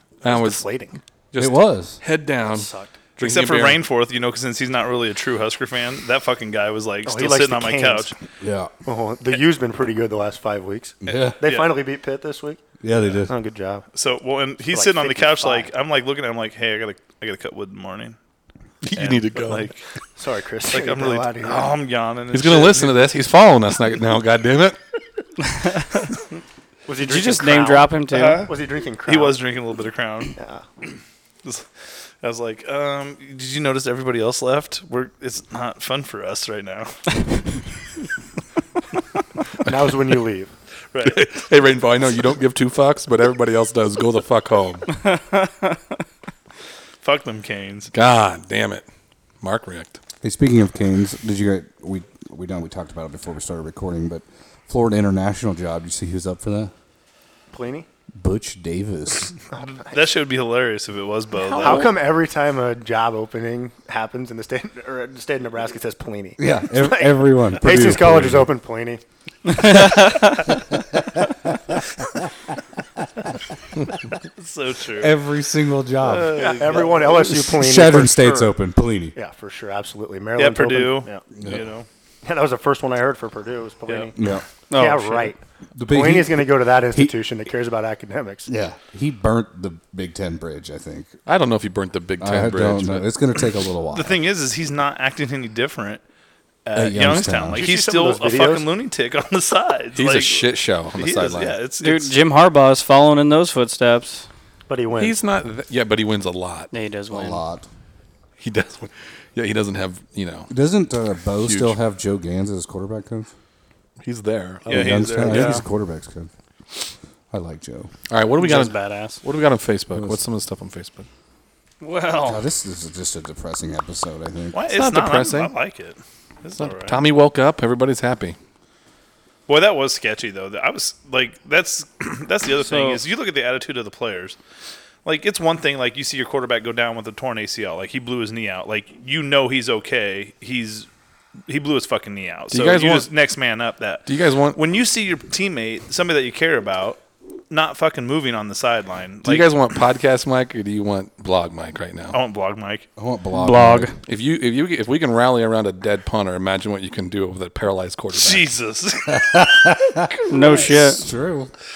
And I was Slating. just It was. head down. Sucked. drinking Except a for beer. Rainforth, you know, 'cause since he's not really a true Husker fan, that fucking guy was like Oh, he still likes sitting the on my couch. Canes. Yeah. Oh, the U's been pretty good the last five weeks. Yeah. They Yeah. finally beat Pitt this week. Yeah, they did. Oh, good job. So well, and he's Like sitting on the couch 55. like I'm like looking at him like, hey, I gotta I gotta cut wood in the morning. You And, need to go. Like, Sorry, Chris. like Get I'm the really. hell Oh, outta here. I'm yawning. and He's gonna shit. listen to this. He's following us now. now God damn it! was he Did you drinking just Crown? name drop him too? Uh-huh. Was he drinking Crown? He was drinking a little bit of Crown. Yeah. I was like, um, did you notice everybody else left? We're it's not fun for us right now. That was when you leave. right. Hey Rainbow, I know you don't give two fucks, but everybody else does. Go the fuck home. Fuck them canes. God damn it, Mark Richt. Hey, speaking of Canes, did you guys we we done we talked about it before we started recording, but Florida International job, you see who's up for that? Pliny? Butch Davis. That shit would be hilarious if it was Bo. though. How come every time a job opening happens in the state or the state of Nebraska it says Pliny? yeah. ev- everyone. Hastings Purdue, College is Purdue. open Pliny. That's so true. Every single job. Uh, Yeah, everyone LSU Pliny. Shattern for State's sure. open. Pelini. Yeah, for sure, absolutely. yeah, Maryland, Purdue. Yeah. You know. yeah, that was the first one I heard for Purdue. Was Pliny? Yeah. Oh, yeah, shit. right. The big- Pliny is going to go to that institution that cares about academics. Yeah, he burnt the Big Ten bridge. I think. I don't know if you burnt the Big Ten I bridge. don't know. but- It's going to take a little while. The thing is, is he's not acting any different at, At Youngstown. Youngstown. Like Did you he's see some still of a those videos? fucking lunatic on the sides. He's a Like, shit show on the he is, sideline. Yeah, it's, Dude, it's- Jim Harbaugh is following in those footsteps. But he wins. He's not. Th- yeah, but he wins a lot. Yeah, he does a win. lot. He does. Win. Yeah, he doesn't have. You know, Doesn't uh, Bo Huge. still have Joe Gans as his quarterback coach? he's there. Yeah, he's Youngstown? there. I think he's Yeah. a quarterback's coach. I like Joe. All right, what do we got? Joe's On, badass. what do we got on Facebook? What's some of the stuff on Facebook? Oh, Well, this is just a depressing episode. I think. why- it's, not not, I'm- depressing. I like it. It's all right. Tommy woke up. Everybody's happy. Boy, that was sketchy though. I was like, that's that's the other thing So- is you look at the attitude of the players. Like it's one thing like you see your quarterback go down with a torn ACL, like he blew his knee out. Like you know he's okay. He's he blew his fucking knee out. you so guys you want- just next man up that. Do you guys want? when you see your teammate, somebody that you care about, not fucking moving on the sideline. do like, you guys want podcast mic or do you want blog mic right now? I want blog Mike. Oh, I want blog. blog. If you if you if we can rally around a dead punter, imagine what you can do with a paralyzed quarterback. Jesus. No shit. It's true.